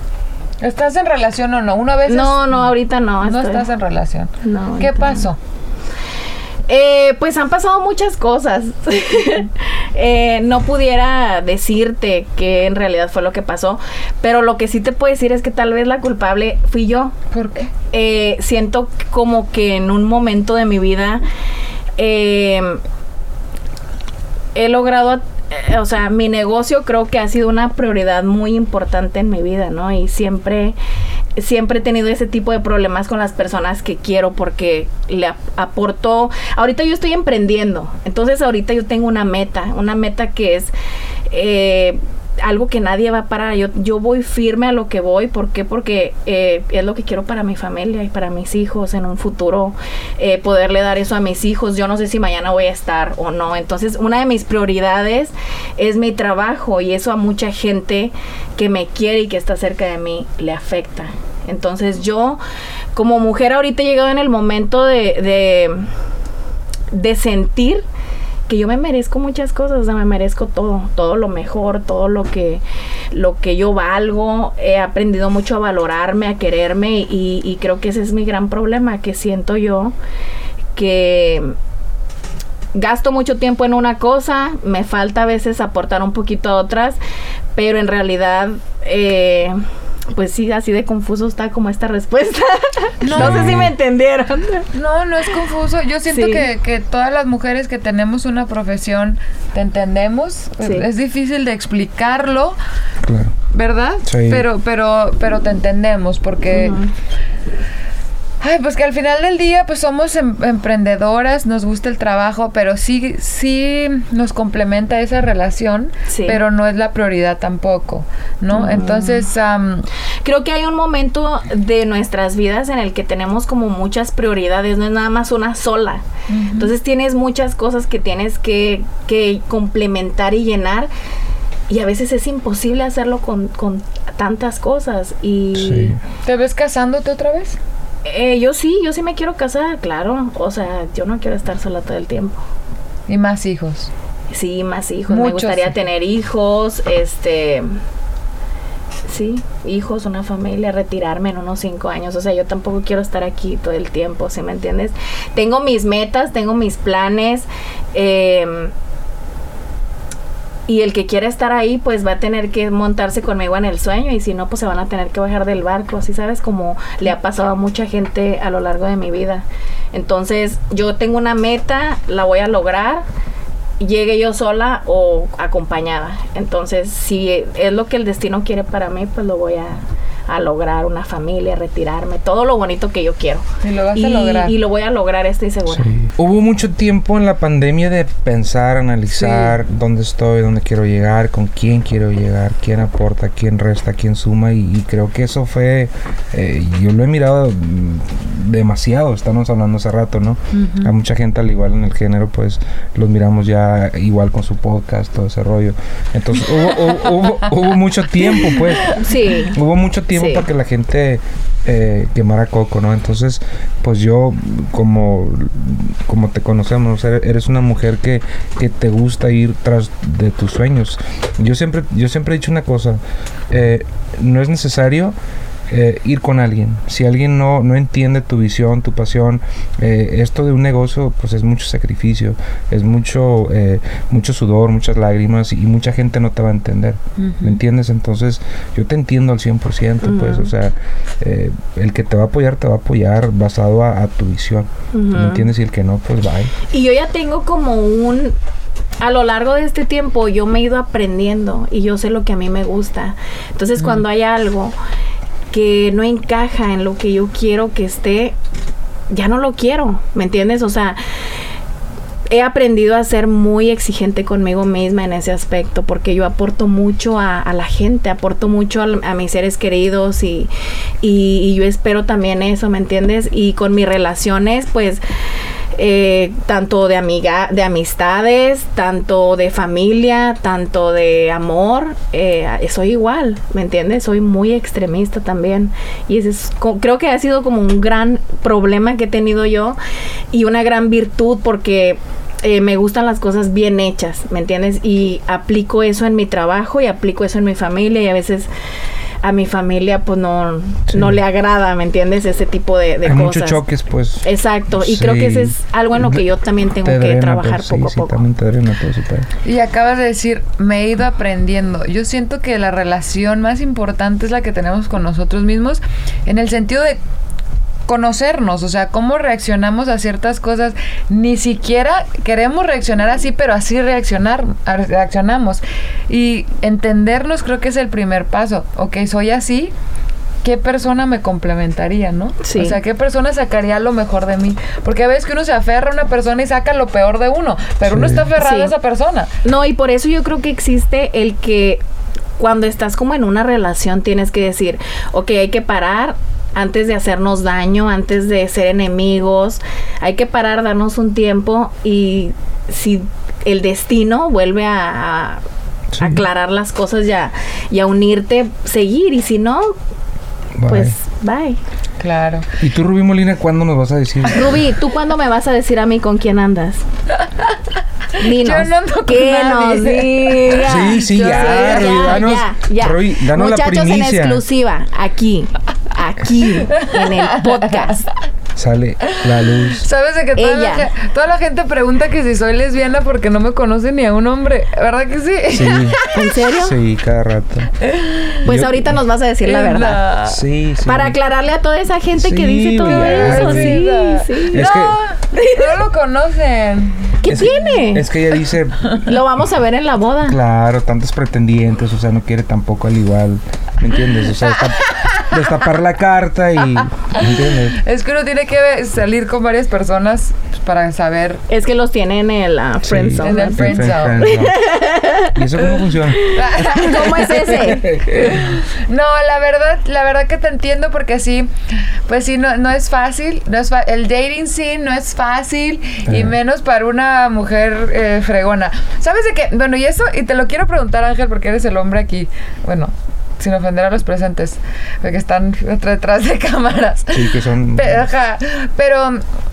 ¿Estás en relación o no? Una vez no, no, ahorita no. no estoy- estás en relación. No, ¿Qué no. Eh, pues han pasado muchas cosas. Eh, no pudiera decirte que en realidad fue lo que pasó, pero lo que sí te puedo decir es que tal vez la culpable fui yo. ¿Por qué? Eh, siento como que en un momento de mi vida he logrado, o sea, mi negocio creo que ha sido una prioridad muy importante en mi vida, ¿no? Y siempre, siempre he tenido ese tipo de problemas con las personas que quiero porque le ap- aporto, ahorita yo estoy emprendiendo, entonces ahorita yo tengo una meta, una meta que es... eh, algo que nadie va a parar. Yo, yo voy firme a lo que voy. ¿Por qué? Porque eh, es lo que quiero para mi familia y para mis hijos en un futuro. eh, poderle dar eso a mis hijos. Yo no sé si mañana voy a estar o no. Entonces, una de mis prioridades es mi trabajo y eso a mucha gente que me quiere y que está cerca de mí le afecta. Entonces, yo como mujer ahorita he llegado en el momento de, de, de sentir que yo me merezco muchas cosas, o sea, me merezco todo, todo lo mejor, todo lo que, lo que yo valgo. He aprendido mucho a valorarme, a quererme y, y creo que ese es mi gran problema, que siento yo que gasto mucho tiempo en una cosa, me falta a veces aportar un poquito a otras, pero en realidad... eh, pues sí, así de confuso está como esta respuesta. No, sé si me entendieron. No, no es confuso. Yo siento Sí. que, que todas las mujeres que tenemos una profesión te entendemos. Sí. Es difícil de explicarlo, Claro. ¿verdad? Sí. Pero, pero, pero te entendemos porque. Ay, pues que al final del día, pues somos em- emprendedoras, nos gusta el trabajo, pero sí, sí nos complementa esa relación, Sí. pero no es la prioridad tampoco, ¿no? Entonces, am, Creo que hay un momento de nuestras vidas en el que tenemos como muchas prioridades, no es nada más una sola. Entonces tienes muchas cosas que tienes que, que complementar y llenar. Y a veces es imposible hacerlo con, con tantas cosas. Y Sí. ¿te ves casándote otra vez? Eh, yo sí, yo sí me quiero casar, claro. O sea, yo no quiero estar sola todo el tiempo. Y más hijos. Sí, más hijos. me gustaría tener hijos, este... Sí, hijos, una familia, retirarme en unos cinco años. O sea, yo tampoco quiero estar aquí todo el tiempo, ¿sí me entiendes? Tengo mis metas, tengo mis planes. eh, y el que quiera estar ahí, pues va a tener que montarse conmigo en el sueño. Y si no, pues se van a tener que bajar del barco. Así sabes, como le ha pasado a mucha gente a lo largo de mi vida. Entonces, yo tengo una meta, la voy a lograr llegue yo sola o acompañada. Entonces, si es lo que el destino quiere para mí, pues lo voy a, a lograr una familia, retirarme, todo lo bonito que yo quiero. Y lo vas a y, lograr. y lo voy a lograr, estoy segura. Sí. Hubo mucho tiempo en la pandemia de pensar, analizar dónde estoy, dónde quiero llegar, con quién quiero llegar, quién aporta, quién resta, quién suma y, y creo que eso fue, eh, yo lo he mirado mm, demasiado, estamos hablando hace rato, ¿no? A mucha gente al igual en el género pues los miramos ya igual con su podcast, todo ese rollo. Entonces hubo, hubo, hubo- hubo mucho tiempo pues. Sí. Hubo mucho tiempo Sí. para que la gente eh, quemara coco, ¿no? Entonces, pues yo, como, como te conocemos, er- eres una mujer que, que te gusta ir tras de tus sueños. Yo siempre, yo siempre he dicho una cosa, eh, no es necesario eh, ir con alguien. Si alguien no, no entiende tu visión, tu pasión, eh, esto de un negocio, pues es mucho sacrificio, es mucho, eh, mucho sudor, muchas lágrimas y mucha gente no te va a entender. ¿Me entiendes? Entonces, yo te entiendo al 100%, pues, Ujú. o sea, eh, el que te va a apoyar, te va a apoyar basado a, a tu visión. ¿Me Ujú. entiendes? Y el que no, pues, bye. Y yo ya tengo como un... A lo largo de este tiempo yo me he ido aprendiendo y yo sé lo que a mí me gusta. Entonces cuando hay algo que no encaja en lo que yo quiero que esté, ya no lo quiero, ¿me entiendes? O sea, he aprendido a ser muy exigente conmigo misma en ese aspecto, porque yo aporto mucho a, la gente, aporto mucho a, mis seres queridos y, y- y yo espero también eso, ¿me entiendes? Y con mis relaciones, pues, eh, tanto de amiga, de amistades, tanto de familia, tanto de amor, eh, soy igual, ¿me entiendes? Soy muy extremista también. Y ese es, creo que ha sido como un gran problema que he tenido yo y una gran virtud porque eh, me gustan las cosas bien hechas, ¿me entiendes? Y aplico eso en mi trabajo y aplico eso en mi familia y a veces a mi familia pues no, Sí. no le agrada, ¿me entiendes? Ese tipo de, de Hay cosas. muchos choques, pues. Exacto, y creo que ese es algo en lo que yo también tengo Te que drena, trabajar pues, poco sí, a poco. Sí, también te drena todo ese pedo. Y acabas de decir, me he ido aprendiendo. Yo siento que la relación más importante es la que tenemos con nosotros mismos, en el sentido de conocernos, o sea, cómo reaccionamos a ciertas cosas. Ni siquiera queremos reaccionar así, pero así reaccionar, reaccionamos. Y entendernos creo que es el primer paso. Ok, soy así. ¿Qué persona me complementaría, no? Sí. O sea, ¿qué persona sacaría lo mejor de mí? Porque a veces que uno se aferra a una persona y saca lo peor de uno, pero uno Sí. está aferrado Sí. a esa persona. No, y por eso yo creo que existe el que cuando estás como en una relación tienes que decir, ok, hay que parar antes de hacernos daño, antes de ser enemigos, hay que parar, darnos un tiempo y si el destino vuelve a, a Sí. aclarar las cosas y a, y a unirte, seguir y si no, Bye. pues bye. Claro. ¿Y tú, Rubí Molina, cuándo nos vas a decir? Rubí, ¿tú cuándo me vas a decir a mí con quién andas? Dinos. Yo no ando con que nadie. nos diga. Sí, sí, Yo ya, sé, Rubí, danos- ya, ya. Rubí, danos la Muchachos en primicia. exclusiva, aquí, aquí, en el podcast. Sale la luz. ¿Sabes de que toda la, Ella. ge- toda la gente pregunta que si soy lesbiana porque no me conoce ni a un hombre? ¿Verdad que sí? Sí. ¿En serio? Sí, cada rato. Pues Yo- ahorita nos vas a decir la verdad. Sí, sí. Para aclararle a toda esa gente que dice todo ya, eso. Sí, sí. Es no, no lo conocen. ¿Qué Es- tiene? Es que ella dice, Lo vamos a ver en la boda. claro, tantos pretendientes, o sea, no quiere tampoco al igual. ¿Me entiendes? O sea, destap- destapar la carta y. Es que uno tiene que salir con varias personas pues, para saber. Es que los tiene en el ah, friend Sí. zone. En el ¿no? friend friend- zone. friend zone. ¿Y eso cómo funciona? ¿Cómo es ese? No, la verdad, la verdad que te entiendo porque sí, pues sí, no, no es fácil. No es el dating scene no es fácil y menos para una mujer eh, fregona. ¿Sabes de qué? Bueno, y eso, y te lo quiero preguntar, Ángel, porque eres el hombre aquí. Bueno, sin ofender a los presentes, porque están detrás de cámaras. Sí, que son. Ajá, pero